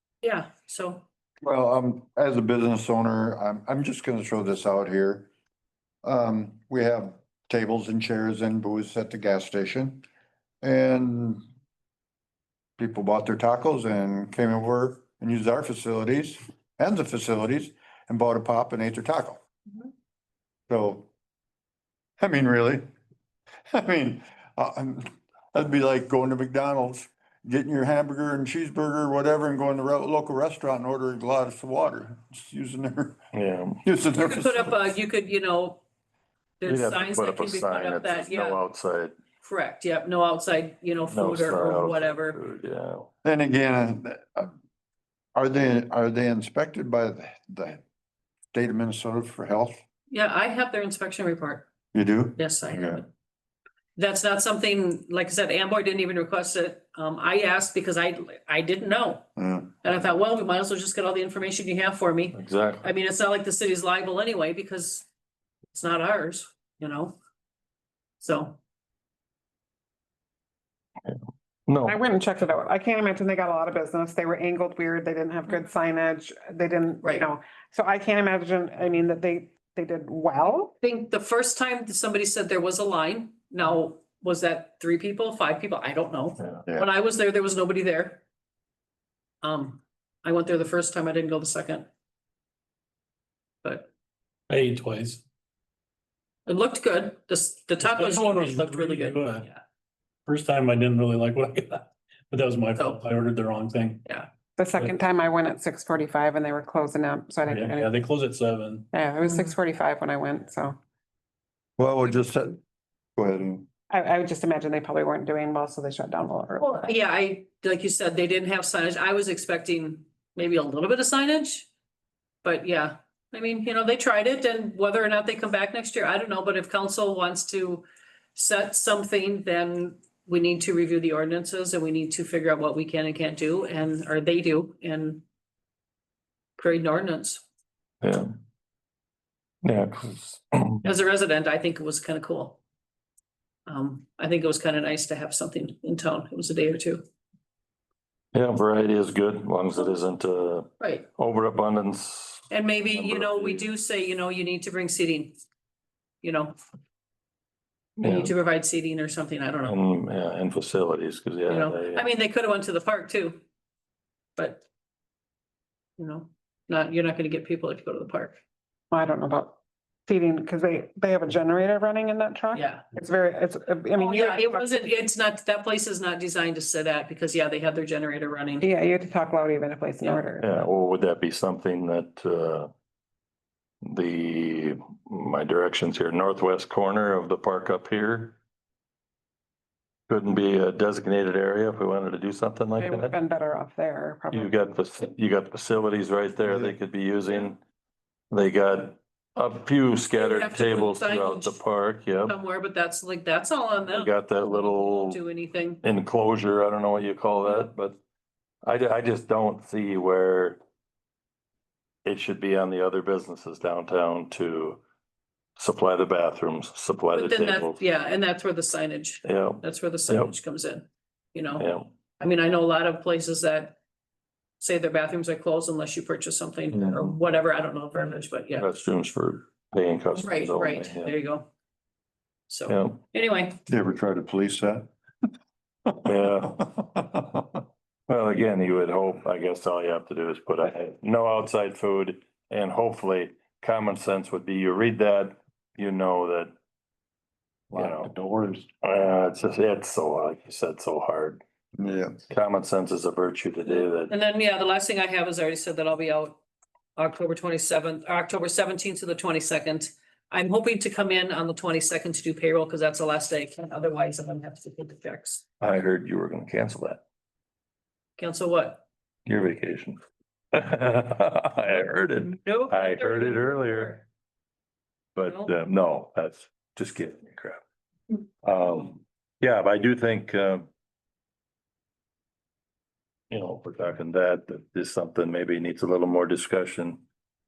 yeah, so, Well, um, as a business owner, I'm, I'm just gonna throw this out here. Um, we have tables and chairs and booths at the gas station and people bought their tacos and came over and used our facilities and the facilities and bought a pop and ate their taco. Mhm. So, I mean, really, I mean, uh, um, that'd be like going to McDonald's getting your hamburger and cheeseburger or whatever and going to a local restaurant and ordering a glass of water, just using their, Yeah. using their. you could put up a, you could, you know, You'd there's have to signs put that up a can be put sign up that that, says no yeah, outside. correct, yep, no outside, you know, no food or- sign or outside whatever. food, Yeah. Then again, uh, are they, are they inspected by the, the state of Minnesota for health? Yeah, I have their inspection report. You do? Yes, I have Okay. it. That's not something, like I said, Amboy didn't even request it. Um, I asked because I, I didn't know. Yeah, And I thought, well, we might as well just get all the information you have for me. Exactly. I mean, it's not like the city's liable anyway because it's not ours, you know? So, No. I went and checked it out. I can't imagine they got a lot of business. They were angled weird. They didn't have good signage. They didn't, you Mm-hmm. Right. know, so I can't imagine, I mean, that they, they did well. I think the first time that somebody said there was a line, now, was that three people, five people? I don't know. Yeah. Yeah. When I was there, there was nobody there. Um, I went there the first time, I didn't go the second. But I ate twice. it looked good. The, s- the tacos first one was looked really really good. good. Yeah. First time I didn't really like what I got, but that was my Oh. fault. I ordered the wrong thing. The second time I went at six forty-five and they were closing up, so I didn't. get Yeah, any- they close at seven. Yeah, it was Mm-hmm. six forty-five when I went, so well, we just uh, said, go ahead and. I, I would just imagine they probably weren't doing well, so they shut down a little early. Well, yeah, I, like you said, they didn't have signage. I was expecting maybe a little bit of signage. But yeah, I mean, you know, they tried it and whether or not they come back next year, I don't know, but if council wants to set something, then we need to review the ordinances and we need to figure out what we can and can't do and, or they do and create an ordinance. Yeah. Yeah, 'cause- As a resident, I think it was kind of cool. Um, I think it was kind of nice to have something in town. It was a day or two. yeah, variety is good, as long as it isn't, uh, Right. overabundance. And maybe, you Number know, of we days. do say, you know, you need to bring seating. You know, you Yeah. need to provide seating or something, I don't know, And, yeah, and facilities, cause you yeah. know, they- I mean, they could have went to the park too. But. You know, not, you're not gonna get people if you go to the park, I don't know about feeding, because they, they have a generator running in that truck. yeah. It's very, it's, I mean. Oh, you Yeah, have to it talk- wasn't, it's not, that place is not designed to sit at, because yeah, they have their generator running, Yeah, you had to talk loud even to place an Yeah. order. Yeah, or would that be something that, uh, the, my directions here, northwest corner of the park up here? Couldn't be a designated area if we wanted to do something They like would have that? been better off there, You probably. got, fac- you got facilities right there they Yeah. could be using. They got a few have scattered to put tables throughout the signage. park, yep. somewhere, but that's like, that's all on They them. got that little Do anything, enclosure, I don't know what you call that, but I, ju- I just don't see where it should be on the other businesses downtown to supply the bathrooms, supply the but then that, tables. yeah, and that's where the signage, Yeah, that's where the Yep. signage comes in, you know? yeah, I mean, I know a lot of places that say their bathrooms are closed unless you purchase something or Mhm. whatever, I don't know verbiage, but yeah. restrooms for paying Right, customers only, right, yeah. there you go. So, Yeah, anyway, You ever try to police that? yeah. Well, again, you would hope, I guess all you have to do is put a, no outside food and hopefully common sense would be you read that, you know that Lock the doors. Uh, it's just, it's so, like you said, so hard. Yeah. Common sense is a virtue today that, and then, yeah, the last thing I have is I already said that I'll be out October twenty-seventh, October seventeenth to the twenty-second. I'm hoping to come in on the twenty-second to do payroll because that's the last day. Otherwise, I'm gonna have to take the checks. I heard you were gonna cancel that, Cancel what? your vacation. I heard it, Nope. I heard it earlier. But, uh, no, that's just kidding, crap. Um, yeah, but I do think, uh, you know, if we're talking that, that this something maybe needs a little more discussion